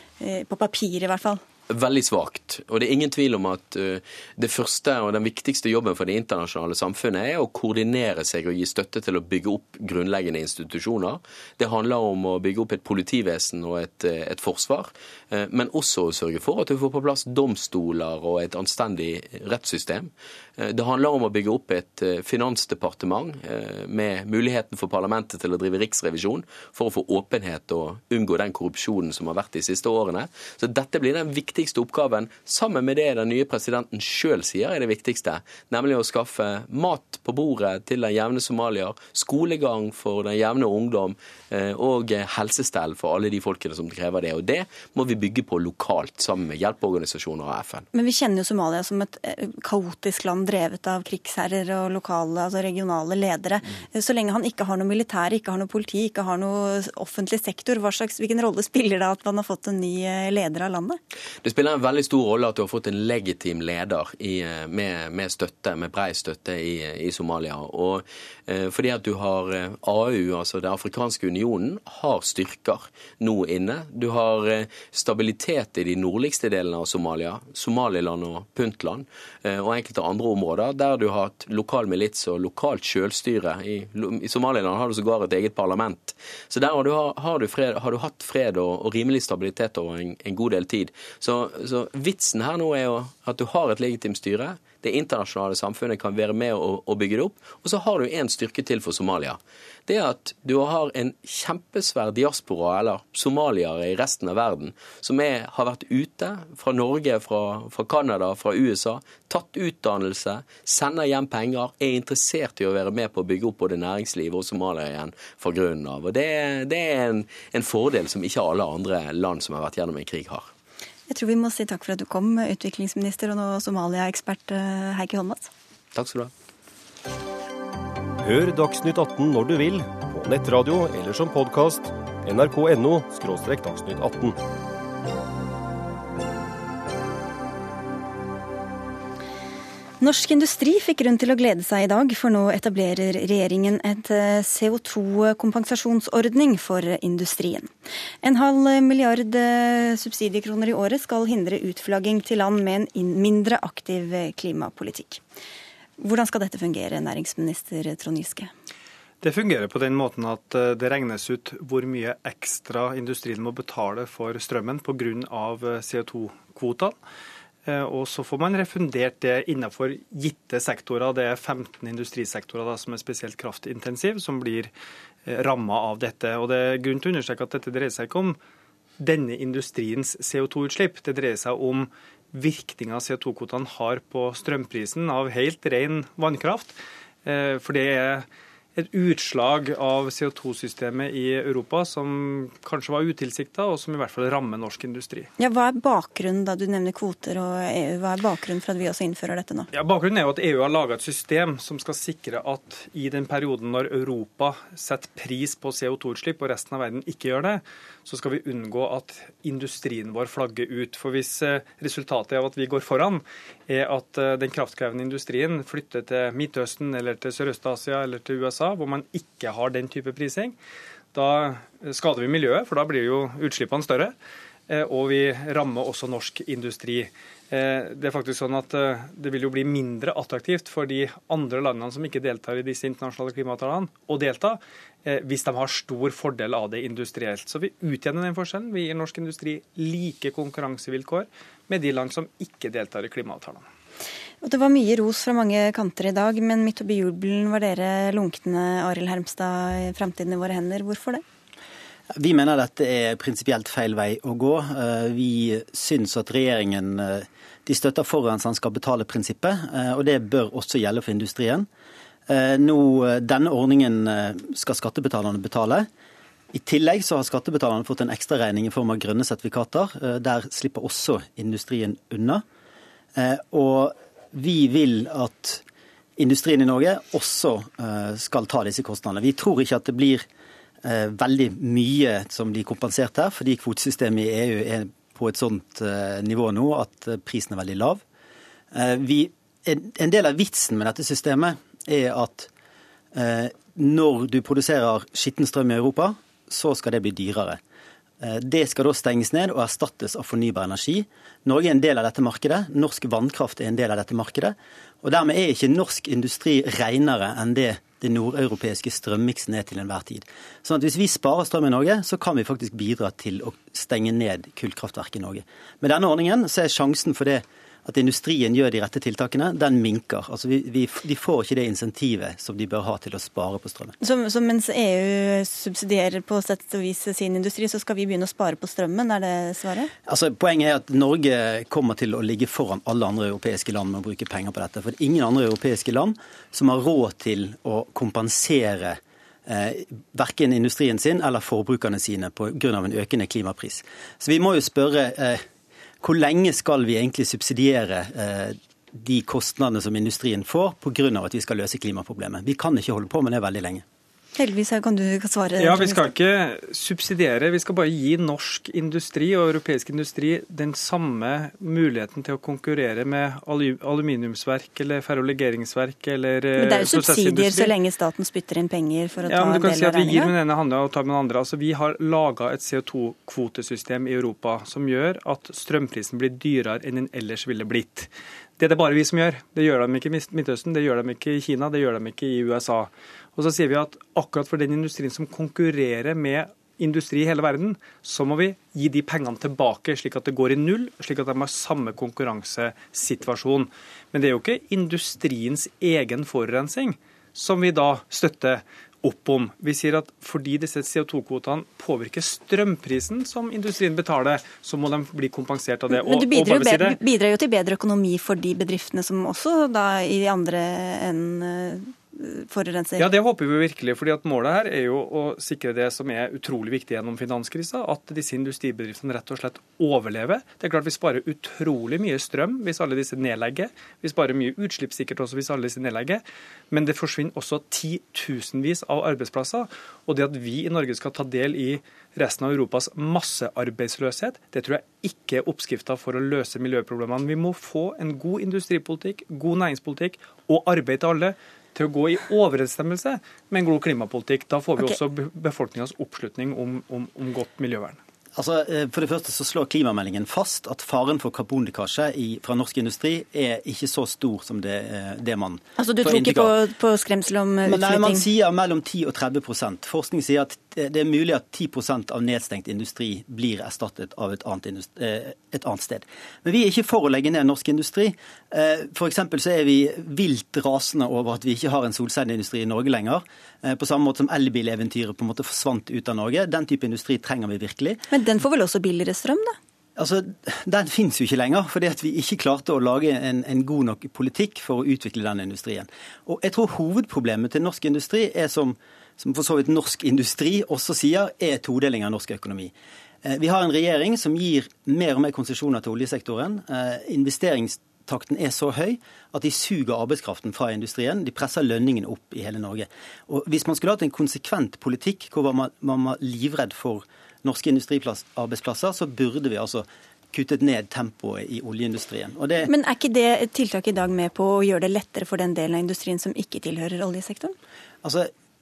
på papir i hvert fall? Veldig svakt. Og det er ingen tvil om at det første og den viktigste jobben for det internasjonale samfunnet er å koordinere seg og gi støtte til å bygge opp grunnleggende institusjoner. Det handler om å bygge opp et politivesen og et, et forsvar, men også å sørge for at du får på plass domstoler og et anstendig rettssystem. Det handler om å bygge opp et finansdepartement med muligheten for parlamentet til å drive riksrevisjon for å få åpenhet og unngå den korrupsjonen som har vært de siste årene. Så dette blir den viktigste oppgaven, sammen med det den nye presidenten sjøl sier er det viktigste, nemlig å skaffe mat på bordet til den jevne somalier, skolegang for den jevne ungdom eh, og helsestell for alle de folkene som krever det. Og det må vi bygge på lokalt, sammen med hjelpeorganisasjoner og FN. Men vi kjenner jo Somalia som et eh, kaotisk land drevet av krigsherrer og lokale, altså regionale ledere. Mm. Så lenge han ikke har noe militær, ikke har noe politi, ikke har noe offentlig sektor, slags, hvilken rolle spiller det at man har fått en ny eh, leder av landet? Det spiller en veldig stor rolle at du har fått en legitim leder i, med, med, støtte, med brei støtte i, i Somalia. Og Eh, fordi at du har eh, AU, altså Den afrikanske unionen, har styrker nå inne. Du har eh, stabilitet i de nordligste delene av Somalia, Somaliland og Puntland, og enkelte andre områder der du har hatt lokal milits og lokalt selvstyre. I, I, Somaliland har du sågar et eget parlament. Så der har du, har du, fred, har du hatt fred og, og, rimelig stabilitet over en, en god del tid. Så, så vitsen her nå er jo at du har et legitimt styre det internasjonale samfunnet kan være med å, å bygge det opp. Og så har du én styrke til for Somalia. Det er at du har en kjempesvær diaspora, eller somaliere i resten av verden, som er, har vært ute fra Norge, fra Canada, fra USA, tatt utdannelse, sender hjem penger, er interessert i å være med på å bygge opp både næringslivet og Somalia igjen fra grunnen av. Og det, det er en, en fordel som ikke alle andre land som har vært gjennom en krig, har. Jeg tror vi må si takk for at du kom, utviklingsminister og nå Somalia-ekspert eh, Heikki Holmås. Takk skal du ha. Hør Dagsnytt 18 når du vil, på nettradio eller som podkast. nrk.no – dagsnytt 18. Norsk industri fikk grunn til å glede seg i dag, for nå etablerer regjeringen et eh, CO2-kompensasjonsordning for industrien. En halv milliard eh, subsidiekroner i året skal hindre utflagging til land med en mindre aktiv klimapolitikk. Hvordan skal dette fungere, næringsminister Trond Giske? Det fungerer på den måten at eh, det regnes ut hvor mye ekstra industrien må betale for strømmen pga. CO2-kvotene. Eh, og så får man refundert det innenfor gitte sektorer. Det er 15 industrisektorer da, som er spesielt kraftintensiv, som blir eh, ramma av dette. Og Det er grunn til å understreke at dette dreier seg ikke om denne industriens CO2-utslipp. Det dreier seg om virkninga CO2-kvotene har på strømprisen av helt ren vannkraft. Eh, for det er et utslag av CO2-systemet i Europa som kanskje var utilsikta, og som i hvert fall rammer norsk industri. Ja, Hva er bakgrunnen da du nevner kvoter og EU? Hva er bakgrunnen for at vi også innfører dette nå? Ja, Bakgrunnen er jo at EU har laga et system som skal sikre at i den perioden når Europa setter pris på CO2-utslipp og resten av verden ikke gjør det, så skal vi unngå at industrien vår flagger ut. For hvis eh, resultatet av at vi går foran, er at eh, den kraftkrevende industrien flytter til Midtøsten eller til Sørøst-Asia eller til USA, hvor man ikke har den type prising, da skader vi miljøet, for da blir jo utslippene større. Eh, og vi rammer også norsk industri. Eh, det er faktisk sånn at eh, det vil jo bli mindre attraktivt for de andre landene som ikke deltar i disse internasjonale klimaavtalene, å delta hvis de har stor fordel av det industrielt. Så vi utjevner den forskjellen. Vi gir norsk industri like konkurransevilkår med de land som ikke deltar i klimaavtalene. Det var mye ros fra mange kanter i dag, men midt oppi jubelen var dere lunkne, Arild Hermstad, fremtiden i våre hender. Hvorfor det? Vi mener dette er prinsipielt feil vei å gå. Vi syns at regjeringen de støtter forurenseren skal betale-prinsippet, eh, og det bør også gjelde for industrien. Eh, nå, eh, denne ordningen skal skattebetalerne betale. I tillegg så har skattebetalerne fått en ekstraregning i form av grønne sertifikater. Der slipper også industrien unna. Og vi vil at industrien i Norge også skal ta disse kostnadene. Vi tror ikke at det blir veldig mye som blir kompensert her, fordi kvotesystemet i EU er på et sånt eh, nivå nå at eh, prisen er veldig lav. Eh, vi, en del av vitsen med dette systemet er at når du produserer skitten strøm i Europa, så skal det bli dyrere. Eh, det skal da stenges ned og erstattes av fornybar energi. Norge er en del av dette markedet. Norsk vannkraft er en del av dette markedet. Og dermed er ikke norsk industri renere enn det det nordeuropeiske strømmiksen er til enhver tid. Sånn at Hvis vi sparer strøm i Norge, så kan vi faktisk bidra til å stenge ned kullkraftverk i Norge. Med denne ordningen så er sjansen for det at industrien gjør de rette tiltakene, den minker. Altså vi, vi, de får ikke det insentivet som de bør ha til å spare på strømmen. Så, så, mens EU subsidierer på sett og vis sin industri, så skal vi begynne å spare på strømmen, er det svaret? Altså, poenget er at Norge kommer til å ligge foran alle andre europeiske land med å bruke penger på dette. For det er ingen andre europeiske land som har råd til å kompensere eh, verken industrien sin eller forbrukerne sine pga. en økende klimapris. Så vi må jo spørre eh, hvor lenge skal vi egentlig subsidiere eh, de kostnadene som industrien får pga. at vi skal løse klimaproblemet? Vi kan ikke holde på med det veldig lenge. Heldigvis kan du svare. Ja, Vi skal ikke subsidiere, vi skal bare gi norsk industri og europeisk industri den samme muligheten til å konkurrere med aluminiumsverk eller ferrolegeringsverk eller Men det er jo subsidier så lenge staten spytter inn penger for å ja, ta en del av regninga? Du kan si at vi gir med den ene handa og tar med den andre. Altså, Vi har laga et CO2-kvotesystem i Europa som gjør at strømprisen blir dyrere enn den ellers ville blitt. Det er det bare vi som gjør. Det gjør de ikke i Midtøsten, det gjør de ikke i Kina, det gjør de ikke i USA. Og så sier vi at akkurat for den industrien som konkurrerer med industri i hele verden, så må vi gi de pengene tilbake, slik at det går i null, slik at de har samme konkurransesituasjon. Men det er jo ikke industriens egen forurensning som vi da støtter opp om. Vi sier at fordi disse CO2-kvotene påvirker strømprisen som industrien betaler, så må de bli kompensert av det. Men du bidrar, bedre, bidrar jo til bedre økonomi for de bedriftene som også da i andre enn forurenser? Ja, Det håper vi virkelig. fordi at Målet her er jo å sikre det som er utrolig viktig gjennom finanskrisa, at disse industribedriftene rett og slett overlever. Det er klart Vi sparer utrolig mye strøm hvis alle disse nedlegger. Vi sparer mye utslipp sikkert også hvis alle disse nedlegger. Men det forsvinner også titusenvis av arbeidsplasser. Og det at vi i Norge skal ta del i resten av Europas massearbeidsløshet, det tror jeg ikke er oppskrifta for å løse miljøproblemene. Vi må få en god industripolitikk, god næringspolitikk og arbeid til alle til å gå i overensstemmelse med en god klimapolitikk. Da får vi okay. også befolkningas oppslutning om, om, om godt miljøvern. Altså, eh, for det første så slår klimameldingen fast at faren for karbonlekkasje fra norsk industri er ikke så stor som det, eh, det man Altså Du tror ikke på, på, skremsel om utflytting? Nei, Man sier mellom 10 og 30% Forskning sier at det er mulig at 10% av nedstengt industri blir erstattet av et annet, eh, et annet, sted. Men vi er ikke for å legge ned norsk industri. For så er vi vilt rasende over at vi ikke har en solcelleindustri i Norge lenger. På samme måte som elbileventyret på en måte forsvant ut av Norge. Den type industri trenger vi virkelig. Men den får vel også billigere strøm, da? Altså, Den finnes jo ikke lenger, fordi at vi ikke klarte å lage en, en, god nok politikk for å utvikle den industrien. Og jeg tror Hovedproblemet til norsk industri er, som, som for så vidt norsk industri også sier, er todeling av norsk økonomi. Eh, vi har en regjering som gir mer og mer konsesjoner til oljesektoren. Eh, investeringstakten er så høy at de suger arbeidskraften fra industrien. De presser lønningene opp i hele Norge. Og Hvis man skulle hatt en konsekvent politikk hvor man, man var livredd for norske industriarbeidsplasser, så burde vi altså kuttet ned tempoet i oljeindustrien. Det... Men er ikke det tiltaket i dag med på å gjøre det lettere for den delen av industrien som ikke tilhører oljesektoren? Altså,